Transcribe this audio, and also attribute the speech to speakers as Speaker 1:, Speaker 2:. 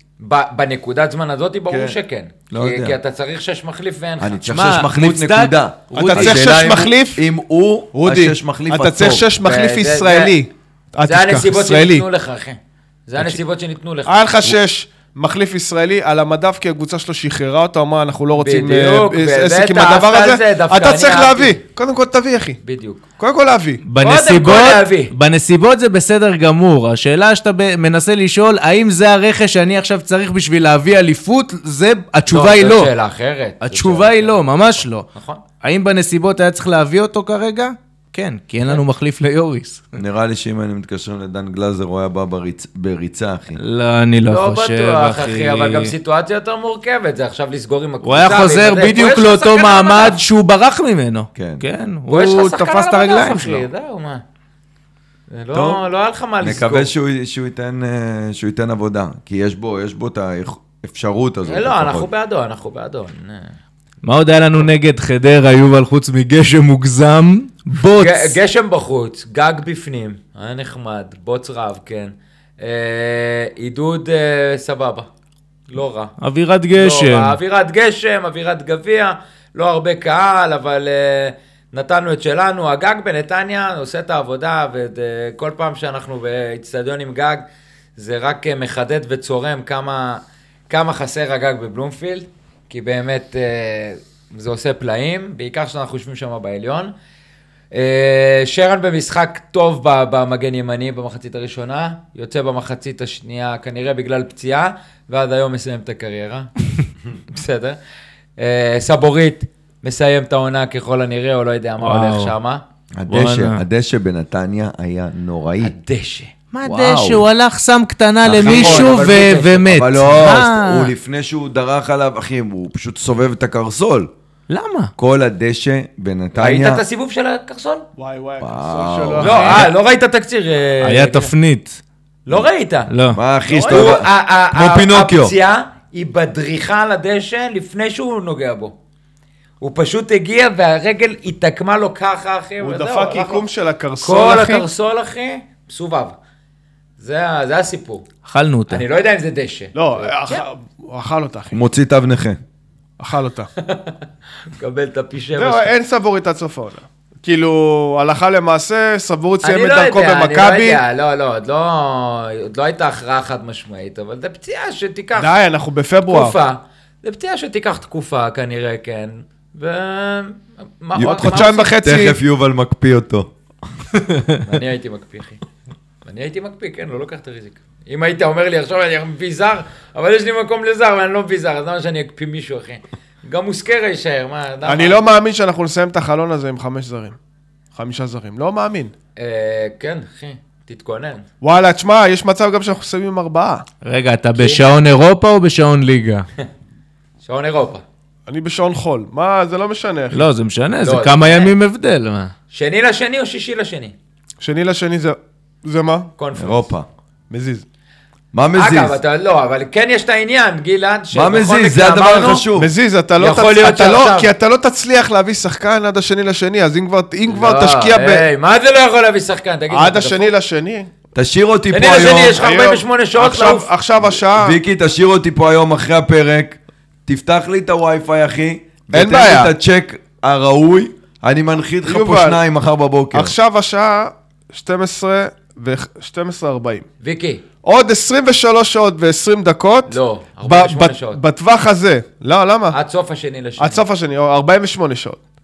Speaker 1: ב- בנקודת זמן הזאת
Speaker 2: כן.
Speaker 1: ברור שכן.
Speaker 2: לא
Speaker 1: כי-
Speaker 2: יודע.
Speaker 1: כי אתה צריך שש מחליף ואין לך.
Speaker 2: אני צריך
Speaker 3: שמע,
Speaker 2: שש מחליף
Speaker 3: מוצדק,
Speaker 2: נקודה.
Speaker 4: רודי. אתה צריך
Speaker 2: השאלה
Speaker 4: שש
Speaker 2: אם הוא-
Speaker 4: מחליף?
Speaker 2: אם הוא,
Speaker 4: רודי,
Speaker 2: השש מחליף הטוב.
Speaker 4: אתה צריך שש מחליף
Speaker 1: זה- זה-
Speaker 4: ישראלי. אל
Speaker 1: זה
Speaker 4: תשכח,
Speaker 1: הנסיבות
Speaker 4: ישראלי.
Speaker 1: שניתנו לך, אחי. זה הנסיבות שניתנו לך.
Speaker 4: היה לך שש, מחליף ישראלי על המדף כי הקבוצה שלו שחררה אותו, אמרה, אנחנו לא רוצים
Speaker 1: בדיוק,
Speaker 4: אה,
Speaker 1: וזה
Speaker 4: עסק עם
Speaker 1: דווקא
Speaker 4: הדבר הזה.
Speaker 1: זה דווקא
Speaker 4: אתה
Speaker 1: אני
Speaker 4: צריך
Speaker 1: אהבתי.
Speaker 4: להביא. קודם כל תביא, אחי.
Speaker 1: בדיוק.
Speaker 4: קודם כל להביא.
Speaker 3: בנסיבות,
Speaker 1: להביא.
Speaker 3: בנסיבות זה בסדר גמור. השאלה שאתה ב- מנסה לשאול, האם זה הרכש שאני עכשיו צריך בשביל להביא אליפות? זה, התשובה היא
Speaker 1: זאת
Speaker 3: לא.
Speaker 1: שאלה אחרת. זאת
Speaker 3: התשובה
Speaker 1: שאלה
Speaker 3: היא
Speaker 1: אחרת.
Speaker 3: לא, ממש לא.
Speaker 1: נכון.
Speaker 3: האם בנסיבות היה צריך להביא אותו כרגע? כן, כי אין לנו מחליף ליוריס.
Speaker 2: נראה לי שאם היינו מתקשרים לדן גלזר, הוא היה בא בריצ- בריצה, אחי.
Speaker 3: לא, אני
Speaker 1: לא
Speaker 3: לא חושב,
Speaker 1: בטוח, אחי,
Speaker 3: אחי.
Speaker 1: אבל גם סיטואציה יותר מורכבת, זה עכשיו לסגור עם הקבוצה.
Speaker 3: הוא היה חוזר
Speaker 1: להתעדף.
Speaker 3: בדיוק
Speaker 1: פה יש לך
Speaker 3: לאותו
Speaker 1: שחקן על
Speaker 3: מעמד
Speaker 1: המדף.
Speaker 3: שהוא ברח ממנו.
Speaker 2: כן.
Speaker 3: כן,
Speaker 1: פה יש לך
Speaker 3: הוא
Speaker 1: שחקן
Speaker 3: תפס את
Speaker 1: על המדף,
Speaker 3: הרגליים
Speaker 1: אחי,
Speaker 3: שלו.
Speaker 1: זהו, מה. זה לא-
Speaker 2: טוב.
Speaker 1: לא היה לך מה לסגור.
Speaker 2: נקווה שהוא, שהוא, ייתן, אה, שהוא ייתן עבודה, כי יש בו, יש בו את האפשרות הזאת.
Speaker 1: אה, לא, אנחנו
Speaker 2: לפחות.
Speaker 1: בעדו, אנחנו בעדו. אה.
Speaker 3: מה עוד היה לנו נגד חדרה, יובל, חוץ מגשם מוגזם? בוץ.
Speaker 1: ג- גשם בחוץ, גג בפנים, היה נחמד, בוץ רב, כן. אה, עידוד אה, סבבה, לא רע.
Speaker 3: אווירת
Speaker 1: לא רע.
Speaker 3: גשם.
Speaker 1: אווירת גשם, אווירת גביע, לא הרבה קהל, אבל אה, נתנו את שלנו. הגג בנתניה עושה את העבודה, וכל פעם שאנחנו באיצטדיון עם גג, זה רק אה, מחדד וצורם כמה, כמה חסר הגג בבלומפילד, כי באמת אה, זה עושה פלאים, בעיקר כשאנחנו יושבים שם בעליון. אה, שרן במשחק טוב ב- במגן ימני במחצית הראשונה, יוצא במחצית השנייה כנראה בגלל פציעה, ועד היום מסיים את הקריירה. בסדר. אה, סבורית מסיים את העונה ככל הנראה, או לא יודע מה
Speaker 3: וואו.
Speaker 1: הולך שמה.
Speaker 2: הדשא,
Speaker 3: וואלה.
Speaker 2: הדשא בנתניה היה נוראי.
Speaker 1: הדשא.
Speaker 3: מה
Speaker 2: וואו.
Speaker 3: דשא, הוא הלך, שם קטנה
Speaker 2: נכון,
Speaker 3: למישהו
Speaker 1: אבל
Speaker 3: ו-
Speaker 1: בלי קשר.
Speaker 3: ומת.
Speaker 2: אבל לא,
Speaker 3: מה?
Speaker 2: הוא לפני שהוא דרך עליו, אחי, הוא פשוט סובב את הקרסול.
Speaker 3: למה?
Speaker 2: כל הדשא
Speaker 1: ראית
Speaker 2: בנתניה...
Speaker 1: את הסיבוב של הקרסון?
Speaker 4: וואי וואי,
Speaker 2: וואו.
Speaker 4: הכנסות שלו.
Speaker 1: לא, אה, לא ראית תקציר. אה,
Speaker 3: היה
Speaker 1: אה,
Speaker 3: תפנית.
Speaker 1: לא ראית.
Speaker 3: לא.
Speaker 2: מה,
Speaker 1: הוא-
Speaker 2: אחי, הסתובב-
Speaker 1: ה- ה-
Speaker 2: כמו
Speaker 1: ה-
Speaker 2: פינוקיו.
Speaker 1: הפציעה היא בדריכה על הדשא לפני שהוא נוגע בו. הוא פשוט הגיע והרגל התעקמה לו ככה, אחי.
Speaker 4: הוא
Speaker 1: וזהו,
Speaker 4: דפק
Speaker 1: הלך
Speaker 4: עיקום
Speaker 1: לו.
Speaker 4: של הקרסול,
Speaker 1: כל
Speaker 4: אחי.
Speaker 1: הקרסול, אחי, סובב. זה ה- זה הסיפור.
Speaker 3: אכלנו אותה.
Speaker 1: אני לא יודע אם זה דשא.
Speaker 4: לא,
Speaker 1: כן.
Speaker 4: אכל- הוא אכל אותה, אחי.
Speaker 2: מוציא תו נכה.
Speaker 4: אכל אותה.
Speaker 1: מקבל את הפי שבע.
Speaker 4: זהו,
Speaker 1: שלך.
Speaker 4: לא, אין סבורית עד סוף העונה. כאילו, הלכה למעשה, סבורית סיים
Speaker 1: אני
Speaker 4: את
Speaker 1: לא
Speaker 4: דרכו
Speaker 1: יודע, אני לא
Speaker 4: במכבי.
Speaker 1: יודע, לא, לא, עוד לא, עוד לא הייתה הכרעה חד משמעית, אבל זו פציעה שתיקח
Speaker 4: די, אנחנו בפברואר.
Speaker 1: תקופה. זו פציעה שתיקח תקופה כנראה, כן. ו... מה-
Speaker 2: יו-
Speaker 1: מה-
Speaker 4: עוד חודשיים
Speaker 1: מה
Speaker 4: וחצי.
Speaker 2: תכף יובל מקפיא אותו.
Speaker 1: עושים? אני הייתי מקפיא, אחי. אני הייתי מקפיא, כן, לא לוקח את הריזיק. אם היית אומר לי עכשיו אני מביא זר, אבל יש לי מקום לזר ואני לא מביא זר, אז למה שאני אקפיא מישהו, אחי? גם מוסקרה יישאר, מה? למה?
Speaker 4: אני לא מאמין שאנחנו נסיים את החלון הזה עם חמש זרים. חמישה זרים. לא מאמין.
Speaker 1: אה, כן, אחי, תתכונן.
Speaker 4: וואלה, תשמע, יש מצב גם שאנחנו מסיימים עם ארבעה.
Speaker 3: רגע, אתה בשעון אירופה או בשעון ליגה?
Speaker 1: שעון אירופה.
Speaker 4: אני בשעון חול. מה, זה לא משנה, אחי.
Speaker 3: לא, זה משנה, זה
Speaker 1: לא,
Speaker 3: כמה
Speaker 1: זה-
Speaker 3: ימים הבדל. מה?
Speaker 1: שני לשני או שישי לשני?
Speaker 4: שני לשני זה... זה מה?
Speaker 1: קונפרנס.
Speaker 2: אירופה.
Speaker 4: מזיז.
Speaker 2: מה
Speaker 1: אגב,
Speaker 2: מזיז?
Speaker 1: אתה לא, אבל כן יש את העניין, גלעד,
Speaker 2: מה
Speaker 1: שבכל
Speaker 2: מזיז? זה
Speaker 1: מקרה
Speaker 2: הדבר
Speaker 1: אמרנו,
Speaker 2: החשוב.
Speaker 4: מזיז, אתה לא...
Speaker 1: יכול
Speaker 4: תצ-
Speaker 1: להיות
Speaker 4: אתה לא-
Speaker 1: שעכשיו-
Speaker 4: כי אתה לא תצליח להביא שחקן עד השני לשני, אז אם כבר- אם כבר
Speaker 1: לא,
Speaker 4: תשקיע ב...
Speaker 1: היי, מה זה לא יכול להביא שחקן? תגיד,
Speaker 4: עד
Speaker 1: אתה
Speaker 4: השני לשני?
Speaker 2: תשאיר אותי פה
Speaker 1: שני לשני
Speaker 2: היום.
Speaker 1: יש לך 48
Speaker 4: היום-
Speaker 1: שעות
Speaker 4: עכשיו-
Speaker 1: לעוף.
Speaker 4: עכשיו השעה...
Speaker 2: ויקי, תשאיר אותי פה היום אחרי הפרק, תפתח לי את הווי-פיי, אחי. ותן לי
Speaker 4: בעיה.
Speaker 2: את הצ'ק הראוי, אני מנחית לך פה
Speaker 4: יובל.
Speaker 2: שניים מחר בבוקר.
Speaker 4: עכשיו השעה 12 ו-12.40.
Speaker 1: דפוק. ויקי,
Speaker 4: עוד 23 שעות ו-20 דקות.
Speaker 1: לא,
Speaker 4: ב-
Speaker 1: 48
Speaker 4: ב-
Speaker 1: שעות. אה,
Speaker 4: בטווח הזה. לא, למה?
Speaker 1: עד סוף השני לשני.
Speaker 4: עד סוף השני, או 48 שעות.